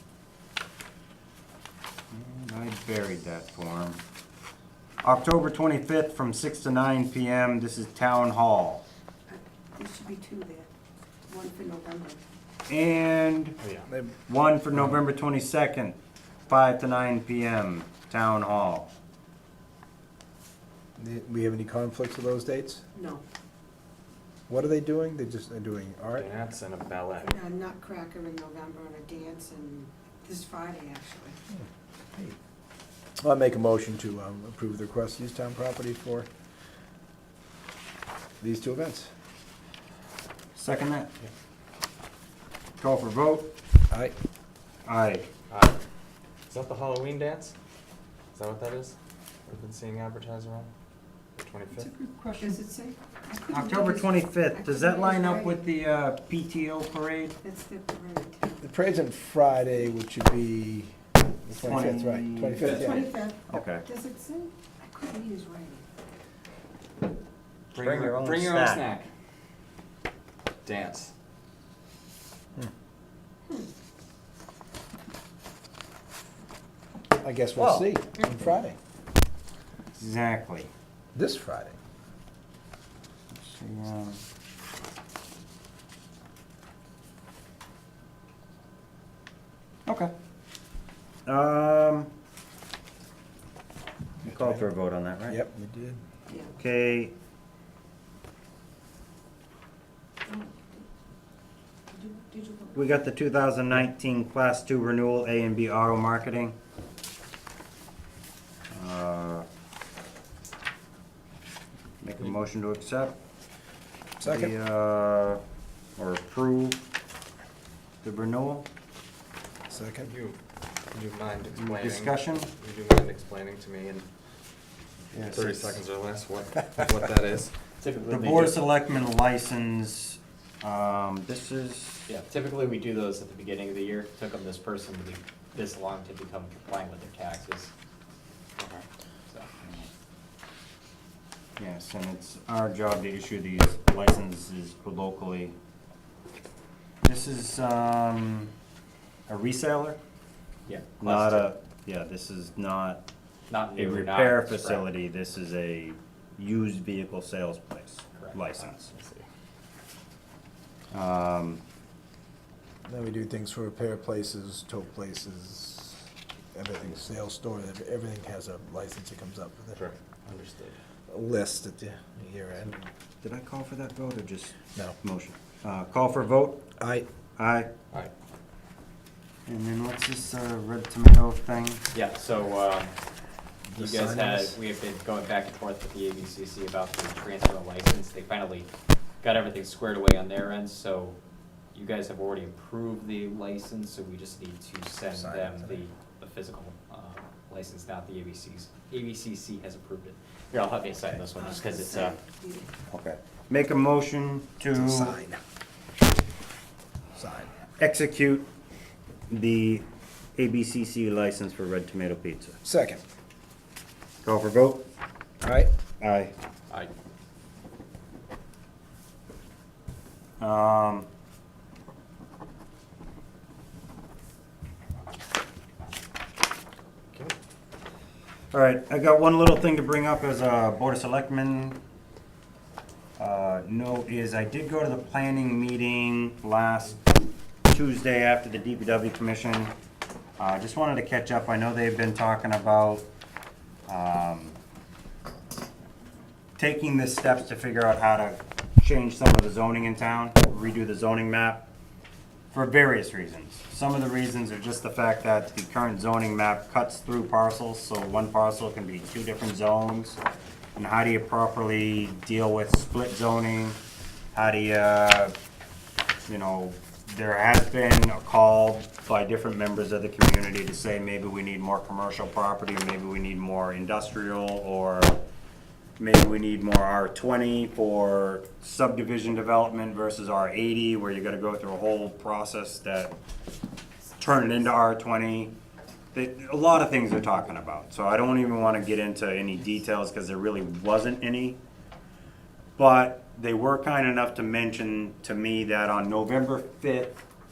And I buried that form. October 25th from 6 to 9 PM, this is Town Hall. There should be two there, one for November. And Oh, one for November 22nd, 5 to 9 PM, Town Hall. Do we have any conflicts with those dates? No, What are they doing? They're just, they're doing art? Dance and a ballet. a Nutcracker uh, in November and a dance and this Friday, actually. I'll make a motion to um, approve the request to use town property for these two events. Second that? Call for vote? Aye. Aye. Uh, Is that the Halloween dance? Is that what that is? We've been seeing advertised around? The It's a twenty-fifth? good question. Does it say? I couldn't October read this. 25th, does that line up Right. with the uh, PTO parade? That's the parade. The parade's on Friday, which would be the twenty-fifth, right? Twenty-fifth, yeah. Twenty-fifth, Okay. does it say? I couldn't read his writing. Bring your own Bring your own snack. snack. Dance. I guess we'll Well. see on Friday, Exactly. this Friday. See, um, Okay. Um. You called for a vote on that, right? Yep, we did. Yeah. Okay, Oh, Did did you, did you? vote? we got the two thousand nineteen class two renewal A and B auto marketing. Uh, Make a motion to accept. Second, the, uh, Or approve the renewal. uh, second. Could you, would you mind explaining? Discussion? Would you mind explaining to me in Yes, thirty it's- seconds or less what, what that is? Typically, The they Board of do- Selectmen license, um, this is, Yeah, typically we do those at the beginning of the year. Took them this person to be, this long to become compliant with their taxes. So, yes, and it's our job to issue these licenses locally. This is, um, a reseller, yeah. not a, cluster. yeah, this is not Not a new, not repair scrap. facility, this is a used vehicle sales place Correct. license. Let's see. Um, Then we do things for repair places, tow places, everything, sales store, ev- everything has a license that comes up with it. Sure, understood. A list at the year end. Um, did I call for that vote or just No. motion? Uh, call for vote, Aye. aye, Alright, and then what's this, uh, red tomato thing? Yeah, so, um, you The guys had, signings? we have been going back and forth with the ABCC about the transfer of license. They finally got everything squared away on their end, so you guys have already approved the license, so we just need to send Sign it them the, today. the physical, uh, license, not the ABC's. ABCC has approved it. Here, I'll have you sign this one, just because it's, uh, Oh, Okay. Make a motion to Sign. Sign. execute the ABCC license for Red Tomato Pizza. Second. Call for vote? All right. Aye. I, Um. okay. All right, I got one little thing to bring up as a Board of Selectmen. uh, note is I did go to the planning meeting last Tuesday after the DPW commission. I just wanted to catch up. I know they've been talking about um, taking the steps to figure out how to change some of the zoning in town, redo the zoning map for various reasons. Some of the reasons are just the fact that the current zoning map cuts through parcels, so one parcel can be two different zones. And how do you properly deal with split zoning? How do you, uh, you know, there has been a call by different members of the community to say, maybe we need more commercial property, maybe we need more industrial, or maybe we need more R twenty for subdivision development versus R eighty, where you gotta go through a whole process that turn it into R twenty. They, a lot of things they're talking about, so I don't even wanna get into any details, cause there really wasn't any. But they were kind enough to mention to me that on November fifth,